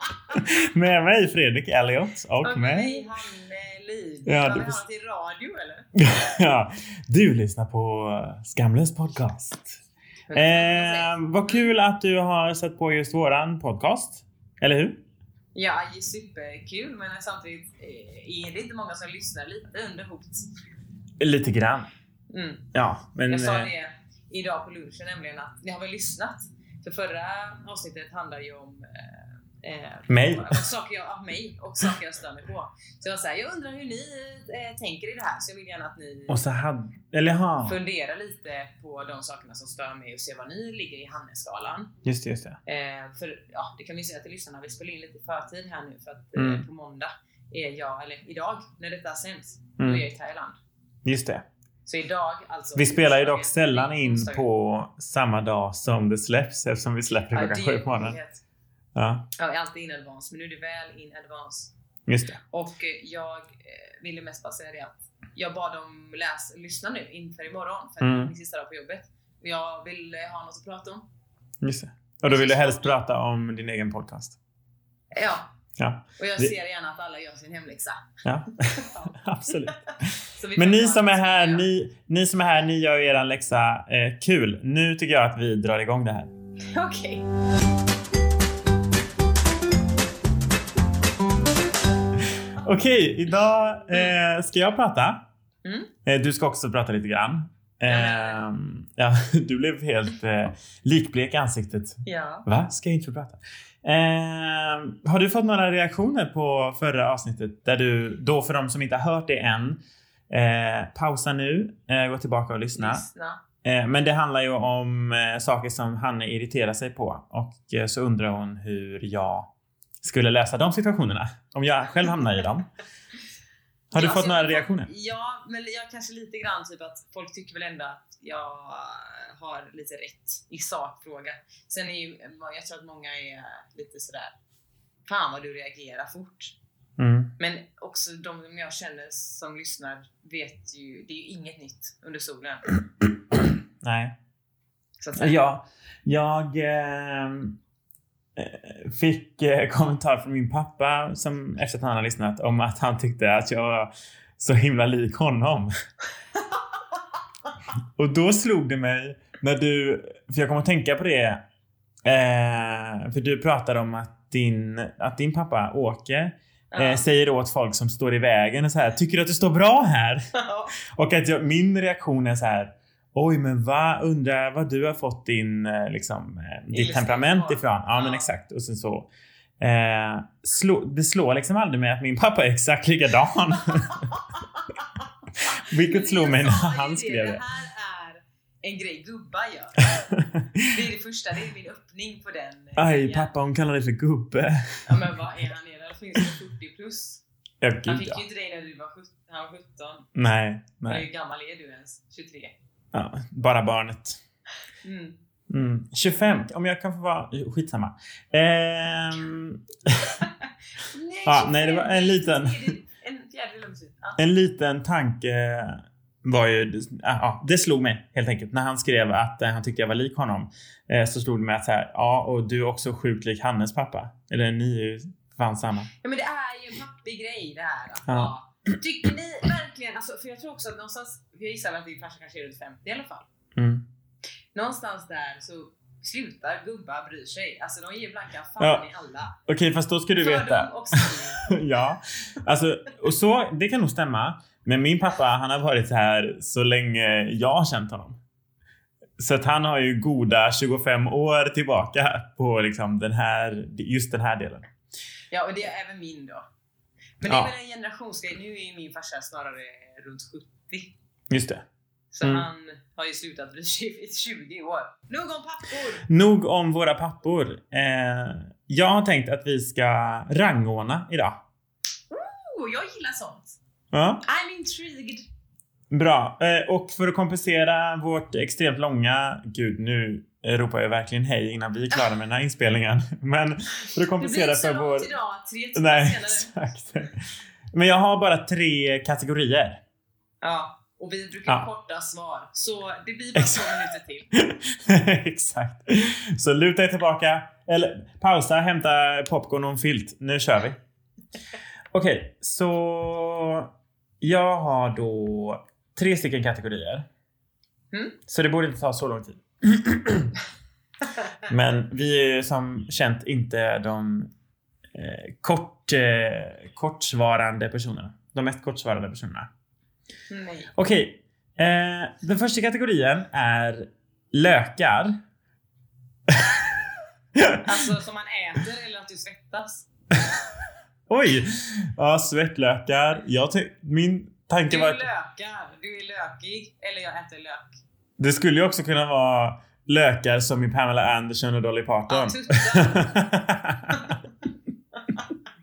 med mig Fredrik Elliot och Och med... mig, Hanne Lid. Ja, Ja, du- du... eh, Han till radio eller? ja, du lyssnar på Skamlös podcast. Eh, vad kul att du har sett på just våran podcast. Eller hur? Ja, det är superkul men samtidigt eh, är det inte många som lyssnar lite under hot. Lite grann. Mm. Ja, men... Jag sa eh, det idag på lunchen nämligen att ni har väl lyssnat? För förra avsnittet handlade ju om eh, eh, Mig. och Saker jag, ja, mig och saker jag stör mig på. Så jag var så här, jag undrar hur ni eh, tänker i det här så jag vill gärna att ni Och så hade... Eller ha. funderar lite på de sakerna som stör mig och ser var ni ligger i Hanne-skalan. Just det, just det. Eh, för ja, det kan vi säga till lyssnarna, vi spelar in lite i förtid här nu för att Mm. eh, på måndag är jag, eller idag när detta sänds, då är Mm, jag i Thailand. just det. Så idag alltså. Vi spelar ju dock onsdagen- sällan in onsdagen. på samma dag som det släpps eftersom vi släpper Ja, det klockan sju är på morgonen. roligt. Ja, Ja, vi är alltid in advance, men nu är det väl in advance. just det. Och eh, jag eh, ville mest bara säga det att jag bad dem läs, lyssna nu inför imorgon, för att Mm. det är min sista dag på jobbet. Och Jag vill eh, ha något att prata om. Just det. Och då vill du helst prata om din egen podcast. Eh, Ja, Ja, och jag Det- ser gärna att alla gör sin hemläxa. ja Ja. absolut. Så vi Men kan ni ta- som är här, ni, ni som är här, ni gör ju eran läxa eh, kul. Nu tycker jag att vi drar igång det här. Okej. Okej, idag eh, ska jag prata. Mm. Eh, du ska också prata lite grann. Ehm, ja, du blev helt eh, likblek i ansiktet. Ja. Va? Ska jag inte få prata? Ehm, har du fått några reaktioner på förra avsnittet där du, då för de som inte har hört det än, eh, pausa nu, eh, gå tillbaka och lyssna. Lyssna. Eh, men det handlar ju om eh, saker som Hanne irriterar sig på och eh, så undrar hon hur jag skulle lösa de situationerna. Om jag själv hamnar i dem. Har du Ja, fått så- några reaktioner? Ja, men jag kanske lite grann typ att folk tycker väl ändå att jag har lite rätt i sakfråga. Sen är ju, jag tror att många är lite sådär, fan vad du reagerar fort. Mm. Men också de som jag känner som lyssnar vet ju, det är ju inget nytt under solen. Nej. Så att säga. Ja, jag ehm, eh, fick eh, kommentar från min pappa som efter att han har lyssnat om att han tyckte att jag var så himla lik honom. Och då slog det mig när du, för jag kom att tänka på det, eh, för du pratade om att din, att din pappa Åke eh, Ja. säger åt folk som står i vägen och så här, tycker du att du står bra här? Och att jag, min reaktion är så här. Oj, men va? Undrar var du har fått din, eh, liksom, eh, ditt Illustration temperament ifrån. ifrån. Ja, men Ja. exakt. Och sen så. Eh, slå, det slår liksom aldrig mig att min pappa är exakt likadan. Vilket slog mig när Jag sa ju han skrev Det det. här är en grej gubbar gör. Det är det första, det är min öppning på den. Aj, grejen. pappa hon kallar dig för gubbe. Ja, men vad är han? Är han finns det 40 plus? Ja, Han gud fick ja. ju inte dig när du var 17. Han var 17. Nej, Hur nej. gammal är du ens? 23? Ja, bara barnet. Mm. Mm. 25, om jag kan få vara... Skitsamma. Ehm, Nej, Ja, 25. Ah, nej, det var en liten- Är det En fjärdedel av musik. Ja. En liten tanke var ju, ja, ja, det slog mig helt enkelt. När han skrev att eh, han tyckte jag var lik honom eh, så slog det mig att så här, ja och du är också sjukt lik Hannes pappa. Eller ni är ju fan samma. ja, men det är ju en pappig grej det här. Att, Ja. ja. Tycker ni verkligen, alltså, för jag tror också att någonstans, jag gissar väl att din farsa kanske är runt 50 i alla fall. Mm. Någonstans där så slutar gubbar bry sig. Alltså de ger blanka fan Ja, i alla. Okej fast då ska du Fördom veta. och sanning. ja, alltså och så, det kan nog stämma. Men min pappa han har varit här så länge jag har känt honom. Så att han har ju goda 25 år tillbaka på liksom den här, just den här delen. Ja, och det är även min då. Men det är Ja. väl en generationsgrej. Nu är ju min farsa snarare runt 70. Just det. Så Mm. han har ju slutat bry sig i 20 år. Nog om pappor! Nog om våra pappor. Eh, jag har tänkt att vi ska rangordna idag. Oh, jag gillar sånt. Ja, I'm intrigued. bra. Eh, och för att kompensera vårt extremt långa... Gud, nu ropar jag verkligen hej innan vi är klara med den här inspelningen. Men för att Det blir kompensera inte så för vår... långt idag. Tre timmar Nej, senare. exakt. Men jag har bara tre kategorier. Ja. Och vi brukar Ja. korta svar. Så det blir bara två Exakt. minuter till. Exakt. Så luta er tillbaka, eller pausa, hämta popcorn och en filt. Nu kör vi. Okej, så jag har då tre stycken kategorier. Mm. Så det borde inte ta så lång tid. Men vi är ju som känt inte de eh, kort, eh, kortsvarande personerna. De mest kortsvarande personerna. Nej. Okej. Eh, den första kategorien är lökar. Alltså som man äter eller att du svettas. Oj! Ja, svettlökar. Jag ty- min tanke Du var är att lökar. Du är lökig. Eller jag äter lök. det skulle ju också kunna vara lökar som i Pamela Anderson och Dolly Ja, Parton. tuttar.